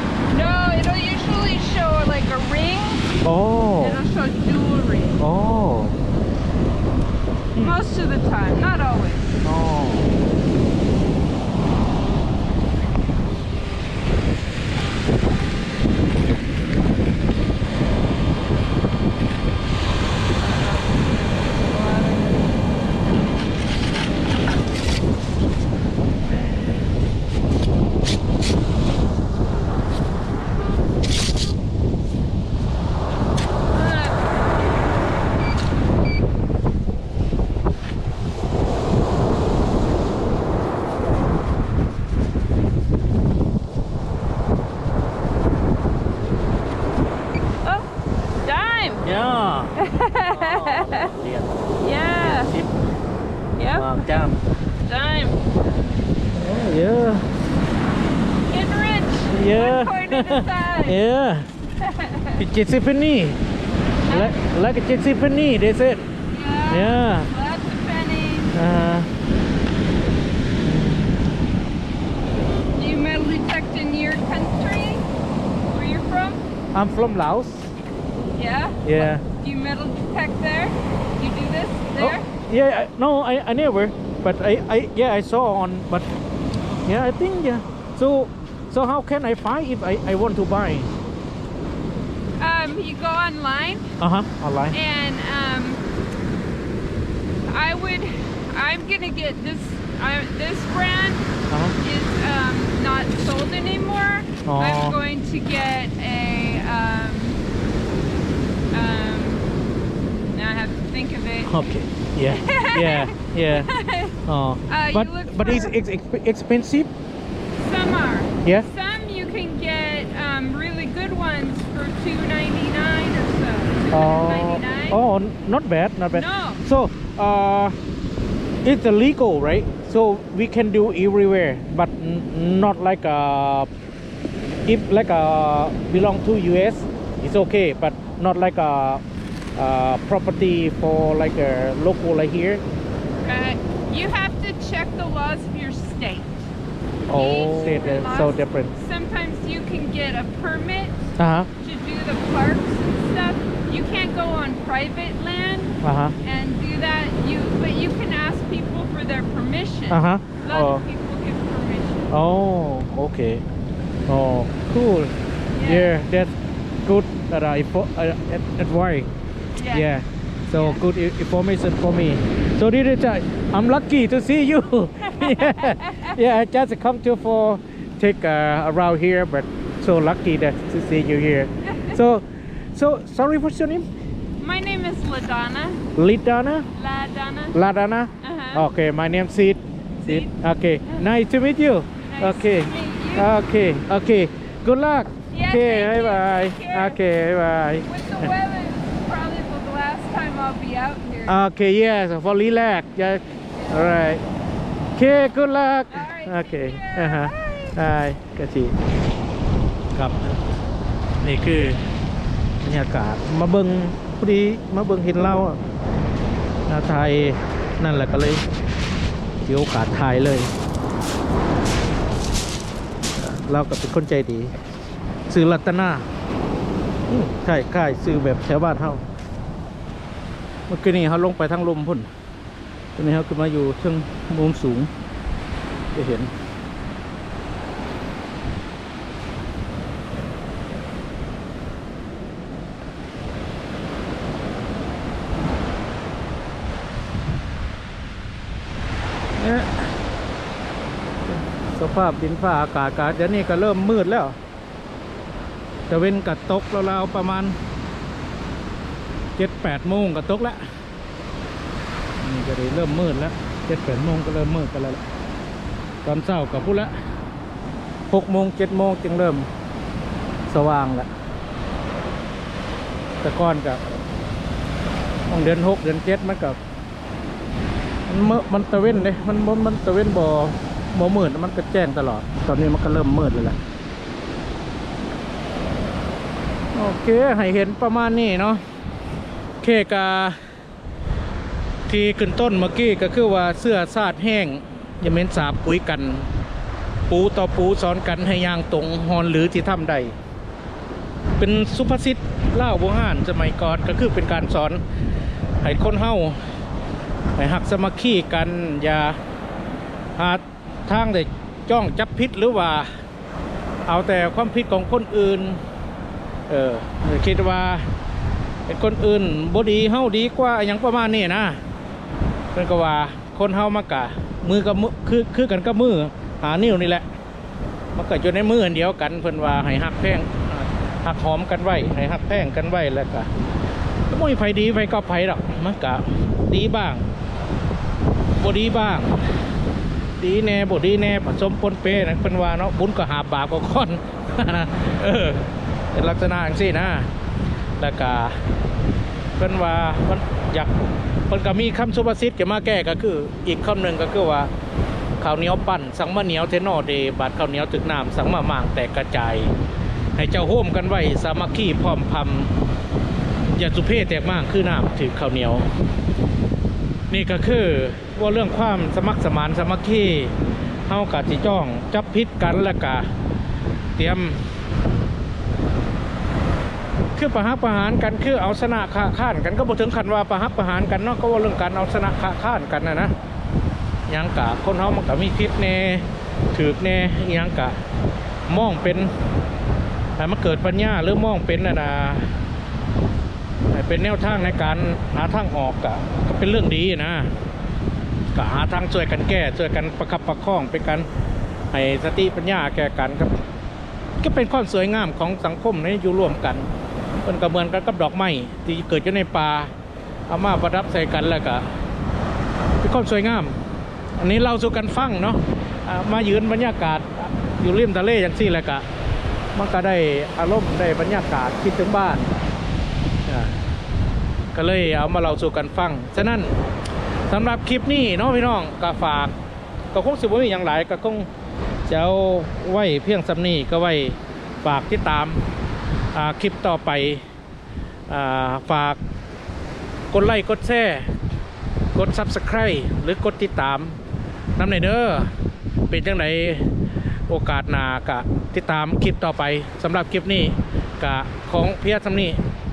No, it'll usually show like a ring. Oh. It'll show jewelry. Oh. Most of the time, not always. Oh, 70 penny. Like, like 70 penny, they said. Yeah. yeah. That's a penny. Uh, Do you metal detect in your country? Where you're from? I'm from Laos. Yeah? Yeah. What, do you metal detect there? You do this there? Oh, yeah, I, no, I, I never. But I, I, yeah, I saw on, but yeah, I think, yeah. So, so how can I find if I, I want to buy? Um, you go online Uh huh. Online. and um, I would. I'm gonna get this. I, this brand Uh huh. is um, not sold anymore. Oh. I'm going to get a. Um, um, now I have to think of it. Okay. Yeah. Yeah. Yeah. Oh. Uh, but but it's ex- expensive. Some are. Yeah. Some you can get um, really good ones for two ninety nine or Two Oh. Oh, not bad. Not bad. No. So, uh, it's illegal, right? So we can do everywhere, but not like uh, if like uh belong to US, it's okay, but not like a uh, property for like a local like here. Uh, you have to check the laws of your state. Oh, they're so different. Sometimes you can get a permit Uh huh. to do the parks. Go on private land Uh huh. and do that. You but you can ask people for their permission. Uh huh. A lot Oh. of people give permission. Oh, okay. Oh, cool. Yeah, that's good that I uh, advice. Yeah. So Yeah. good information for me. So this is uh, I'm lucky to see you. yeah. yeah, I just come to for take uh, around here, but so lucky that to see you here. so, so sorry, what's your name? My name is Ladonna. Lidana, Ladonna. Ladana. Uh-huh. Okay, my name Sid. Sid. Okay, nice to meet you. Nice okay. to meet you. Okay. Okay. Good luck. Yeah, okay. thank Bye you. bye. Take care. Okay. Bye With the bye. weather, it's probably the last time I'll be out here. Okay. Yes. For relax. Yeah. All right. Okay. Good luck. All right, Okay. take care. อ่าฮะ Bye. ได้กะทิครับ นี่คือบรรยากาศมาเบิง พอดีมาเบิงเห็นเราอะนาไทยนั่นแหละก็เลยเดี๋ยวโอกาสถ่ายเลย เราก็เป็นคนใจดี ซื้อรัตนาใช่ใช่ซื้อแบบแถวบ้านเฮาเมื่อกี้นี้เขาลงไปทางลมพุ่นตอนนี้เขาขึ้นมาอยู่เชิงมุมสูง จะเห็น เนี่ยส ภาพดินฟ้าอากาศกาเดี๋ยวนี้ก็เริ่มมืดแล้วจะเว้นกัดตกราวๆประมาณเจ็ดแปดโมงก็ตกแล้วนี่ก็ได้เริ่มมืดแล้วเจ็ดแปดโมงก็เริ่มมืดกันแล้วตอนเช้ากับพูดละหกโมงเจ็ดโมงจึงเริ่มสว่างละต่ก่อนกับเดือนหกเดือนเจ็ดมันกับมันเมื่อมันตะเว้นเลยมันมันมันตะเว้นบ่ บ่มืดมันก็แจ้งตลอด ตอนนี้มันก็เริ่มมืดเลยแหละโอเค ให้เห็นประมาณนี้เนาะเคกาที่ขึ้นต้นเมื่อกี้ก็คือว่าเสื้อซาดแห้งย่าเม้นสาบปุ๋ยกัน ปูต่อปูสอนกันให้ยางตรงฮอนหรือที่ทำใด เป็นสุภาษิตเล่าโบราณสมัยก่อนก็คือเป็นการสอนให้คนเฮาให้หักสมัคคีกันอย่าหา ทางได้จ้องจับพิษหรือว่า เอาแต่ความผิดของคนอื่น เออคิดว่าเป็นคนอื่นบดีเฮาดีกว่าอย่างประมาณนี้นะเพิ่นก็ว่าคนเฮามากะมือกับมือคือคือกันกับมือหานิ้วนี่แหละมันก็อยู่ในมืออันเดียวกันเพิ่นว่าให้หักแพงหักหอมกันไว้ให้หักแพงกันไว้แล้วก็ไม่มีไผดีไผก็ไผหรอกมันก็ดีบ้างบดีบ้าง ดีแน่บดีแน่ผสมปนเปนะเพิ่นว่าเนาะบุญก็หาบาปก็ค่อนเออเป็นลักษณะอย่างนี้นะแล้วก็เพิ่นว่ามันอยากเพิ่นก็มีคำสุภาษิตเกี่ยวมาแก้ก็คือ อีกคำหนึ่งก็คือว่าข้าวเหนียวปั้นสังมะเหนียวเทนอเดบาดข้าวเหนียวตึกน้ำสังมะมางแตกกระจายให้เจ้าโฮมกันไว้สามัคคีพร้อมพำอย่าสุเพศแตกมากคือน้ำถือข้าวเหนียว นี่ก็คือ ว่าเรื่องความสมัครสมานสมัคคีเฮากับจิจ้องจับพิษกันแล้วก็เตรียม คือประหักประหารกันคือเอาชนะขาข้านกันก็บ่ถึงขันว่าประหักประหารกันเนาะก็ว่าเรื่องการเอาชนะขาข้านกันนะนะยังกะคนเฮามันก็มีพิษแน่ถือกแน่ยังกะมองเป็นให้มันเกิดปัญญาหรือมองเป็นน่ะนะเป็นแนวทางในการหาทางออกกะก็เป็นเรื่องดีนะ ก็หาทางช่วยกันแก้ช่วยกันประคับประคองเป็นการให้สติปัญญาแก่กันครับ ก็เป็นความสวยงามของสังคมในอยู่ร่วมกันเป็นกระเมือนกันกับดอกไม้ที่เกิดอยู่ในป่าเอามาประดับใส่กันแล้วก็เป็นความสวยงาม อันนี้เราสู่กันฟังเนาะอ่ามายืนบรรยากาศอยู่ริมทะเลอย่างที่แหละกะมันก็ได้อารมณ์ได้บรรยากาศคิดถึงบ้านก็เลยเอามาเราสู่กันฟังฉะนั้น สำหรับคลิปนี้เนาะพี่น้องก็ฝากก็คงสิบว่ามีอย่างหลายก็คงจะเอาไว้เพียงสำนีก็ไว้ฝากติดตามคลิปต่อไปอฝากกดไลค์กดแชร์กด Subscribe หรือกดติดตามน้ำในเด้อเป็นจังไหนโอกาสหนากะติดตามคลิปต่อไปสำหรับคลิปนี้กะของเพียรสำนี